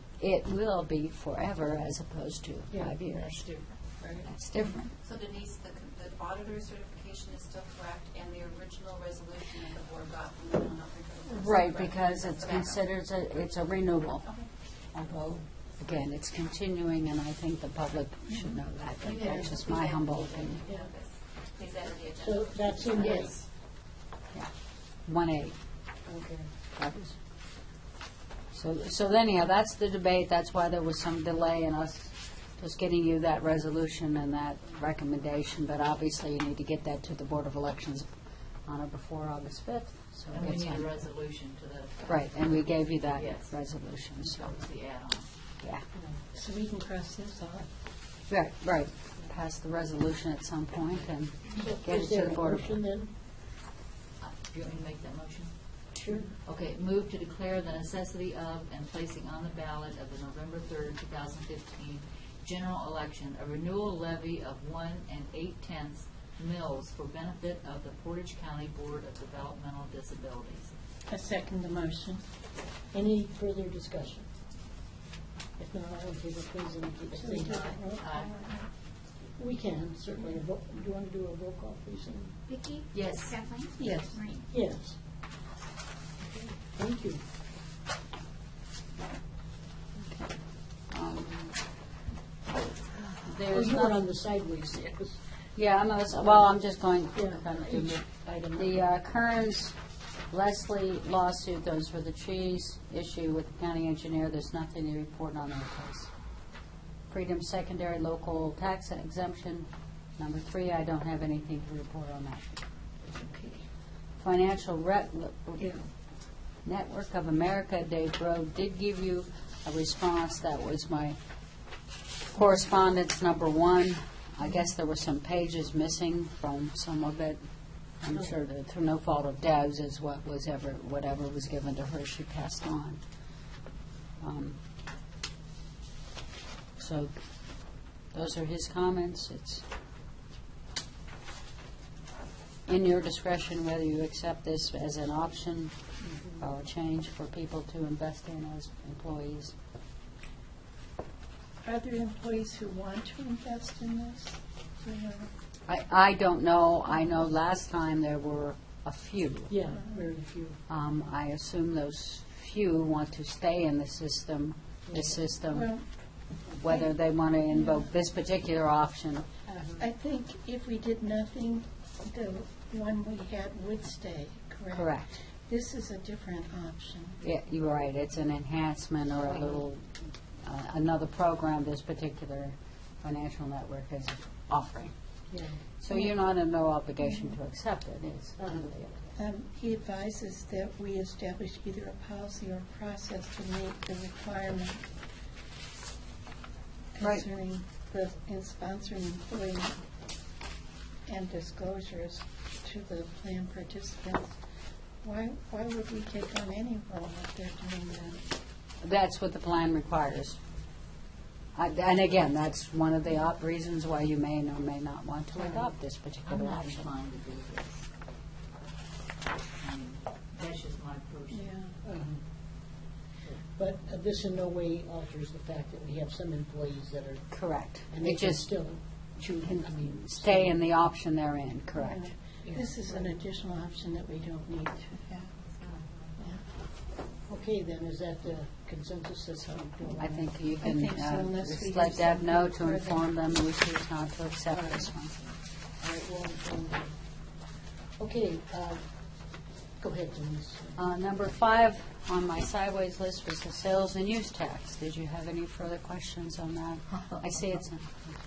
it will be forever as opposed to five That's years. different, right? That's different. So Denise, the the auditor's certification is still correct, and the original resolution that the board got from the non-renewable. Right, because it's Okay. considered, a- it's a renewable. Okay. Although, again, it's continuing, and I think the public should know that. but Yeah. That's just my humble opinion. Yeah, that's- Please add to the agenda. So that's in this. Yeah, one A. Okay. So, so anyhow, that's the debate, that's why there was some delay in us just getting you that resolution and that recommendation, but obviously you need to get that to the Board of Elections on or before August fifth, so And we it's need a on. resolution to that. effect. Right, and we gave you that Yes. resolution, so, That was the add-on. yeah. So we can cross this off. Right, right, pass the resolution at some point and get it Is to there the a Board of. motion then? Uh, Do you want me to make that motion? Sure. Okay, move to declare the necessity of and placing on the ballot of the November third, two thousand fifteen general election, a renewal levy of one and eight-tenths mills for benefit of the Portage County Board of Developmental Disabilities. I second the motion. Any further discussion? If not, all in favor, please indicate by saying aye. Aye. We can certainly, a vo- do you want to do a roll call, please? and- Vicki? Yes. Kathleen? Yes. Maureen? Yes. Thank you. um, Oh, There's you were nothing. on the sideways there. Yeah, I'm, gonna s- well, I'm just going, Yeah. kind of do- Item. the uh, Kearns Leslie lawsuit, those were the cheese issue with the county engineer, there's nothing to report on that case. Freedom Secondary Local Tax Exemption, number three, I don't have anything to report on that. Financial Rep, Yeah. Network of America, Dave Grove, did give you a response. That was my correspondence number one. I guess there were some pages missing from some of it. I'm sure that through no fault of Deb's is what was ever, whatever was given to her, she passed on. Um, So those are his comments. It's in your discretion whether you accept this as an option uh, or a change for people to invest in as employees. Are there employees who want to invest in this? Do you know? I, I don't know, I know last time there were a few. Yeah, very few. Um, I assume those few want to stay in the system, the Well, system, whether they want to invoke this particular option. I think if we did nothing, the one we had would stay, correct? Correct. This is a different option. Yeah, you're right, it's an enhancement or a little, uh, another program this particular financial network is offering. Yeah. So you're not in no obligation to accept it, is totally up Um, He advises that we establish either a policy or process to meet the requirement Right. concerning the, in sponsoring employee and disclosures to the plan participants. Why, why would we take on any role if they're doing that? That's what the plan requires. I- And again, that's one of the op- reasons why you may or may not want to adopt this I'm particular not option. inclined to do this. I mean, That's just my personal. Um, But uh, this in no way alters the fact that we have some employees that are, Correct. and they It can just still choose, I mean. stay in the option they're in, correct. Yeah. This is an additional option that we don't need to have. Okay, then, is that the consensus that's how we do it? I think you I can think so, uh, unless we just do let Deb know something to further. inform them we choose not to accept this one. All right, well, um, Okay, uh, go ahead, Denise. Uh, Number five on my sideways list was the sales and use tax. Did you have any further questions on that? I see it's,